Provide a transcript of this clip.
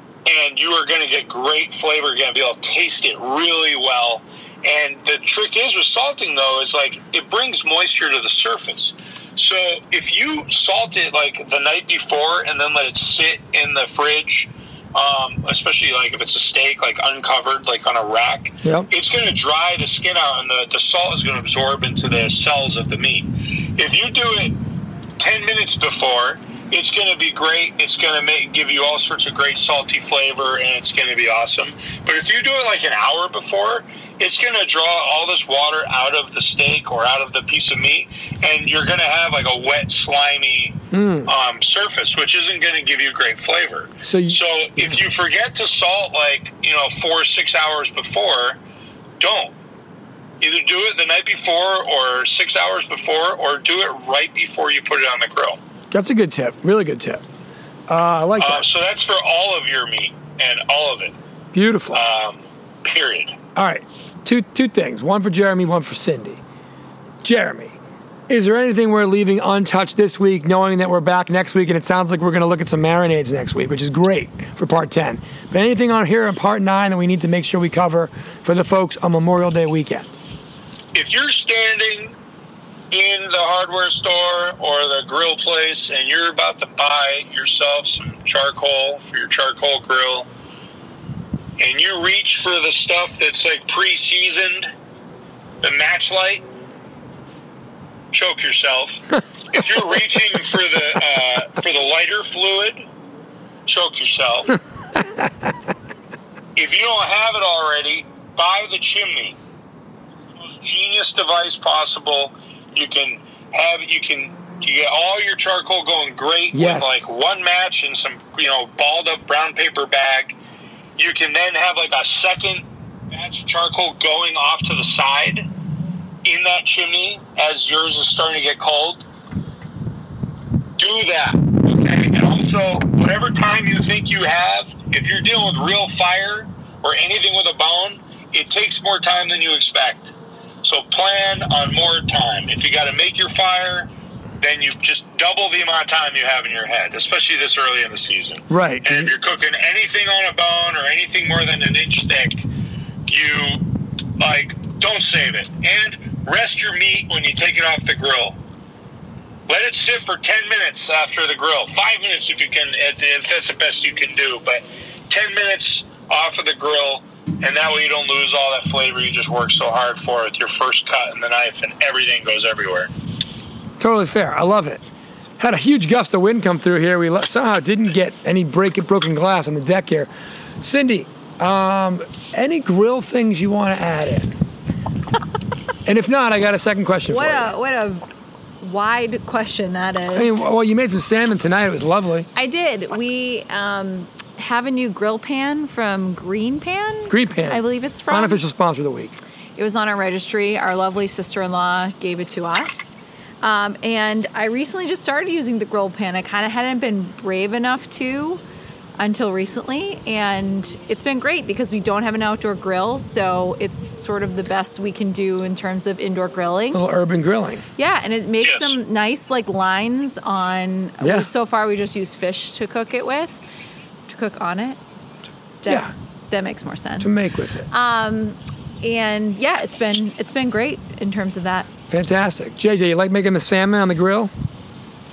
and you are going to get great flavor. You're going to be able to taste it really well. And the trick is with salting though is like it brings moisture to the surface. So if you salt it like the night before and then let it sit in the fridge, um, especially like if it's a steak like uncovered like on a rack, Yep. it's going to dry the skin out and the, the salt is going to absorb into the cells of the meat. If you do it 10 minutes before, it's going to be great. It's going to make give you all sorts of great salty flavor and it's going to be awesome. But if you do it like an hour before, it's going to draw all this water out of the steak or out of the piece of meat and you're going to have like a wet slimy um, surface which isn't going to give you great flavor. So you- so if you forget to salt like, you know, 4 or 6 hours before, don't Either do it the night before or six hours before, or do it right before you put it on the grill. That's a good tip. Really good tip. Uh, I like Uh, that. so that's for all of your meat and all of it. Beautiful. Um, period. All right, two two things. One for Jeremy, one for Cindy. Jeremy, is there anything we're leaving untouched this week, knowing that we're back next week, and it sounds like we're going to look at some marinades next week, which is great for part ten. But anything on here in part nine that we need to make sure we cover for the folks on Memorial Day weekend? If you're standing in the hardware store or the grill place and you're about to buy yourself some charcoal for your charcoal grill, and you reach for the stuff that's like pre-seasoned, the match light, choke yourself. if you're reaching for the uh, for the lighter fluid, choke yourself. if you don't have it already, buy the chimney. Most genius device possible. You can have you can you get all your charcoal going great Yes. with like one match and some you know balled up brown paper bag. You can then have like a second batch of charcoal going off to the side in that chimney as yours is starting to get cold. Do that. Okay. And also, whatever time you think you have, if you're dealing with real fire or anything with a bone, it takes more time than you expect. So plan on more time. If you got to make your fire, then you just double the amount of time you have in your head, especially this early in the season. Right. And if you're cooking anything on a bone or anything more than an inch thick, you like don't save it. And rest your meat when you take it off the grill. Let it sit for 10 minutes after the grill. Five minutes if you can, if if that's the best you can do. But 10 minutes off of the grill, and that way you don't lose all that flavor you just worked so hard for with your first cut and the knife, and everything goes everywhere. Totally fair. I love it. Had a huge gust of wind come through here. We somehow didn't get any break broken glass on the deck here. Cindy, um, any grill things you want to add in? and if not, I got a second question What for a you. what a wide question that is. I mean, well, you made some salmon tonight. It was lovely. I did. We um, have a new grill pan from Green Pan. Green Pan. I believe it's from. Unofficial sponsor of the week. It was on our registry. Our lovely sister in law gave it to us. Um, and I recently just started using the grill pan. I kind of hadn't been brave enough to until recently. And it's been great because we don't have an outdoor grill. So it's sort of the best we can do in terms of indoor grilling. A little urban grilling. Yeah, and it makes Yes. some nice like lines on. Yeah. So far, we just use fish to cook it with, to cook on it. That, Yeah. that makes more sense. To make with it. Um, and yeah, it's been it's been great in terms of that. Fantastic. JJ, you like making the salmon on the grill?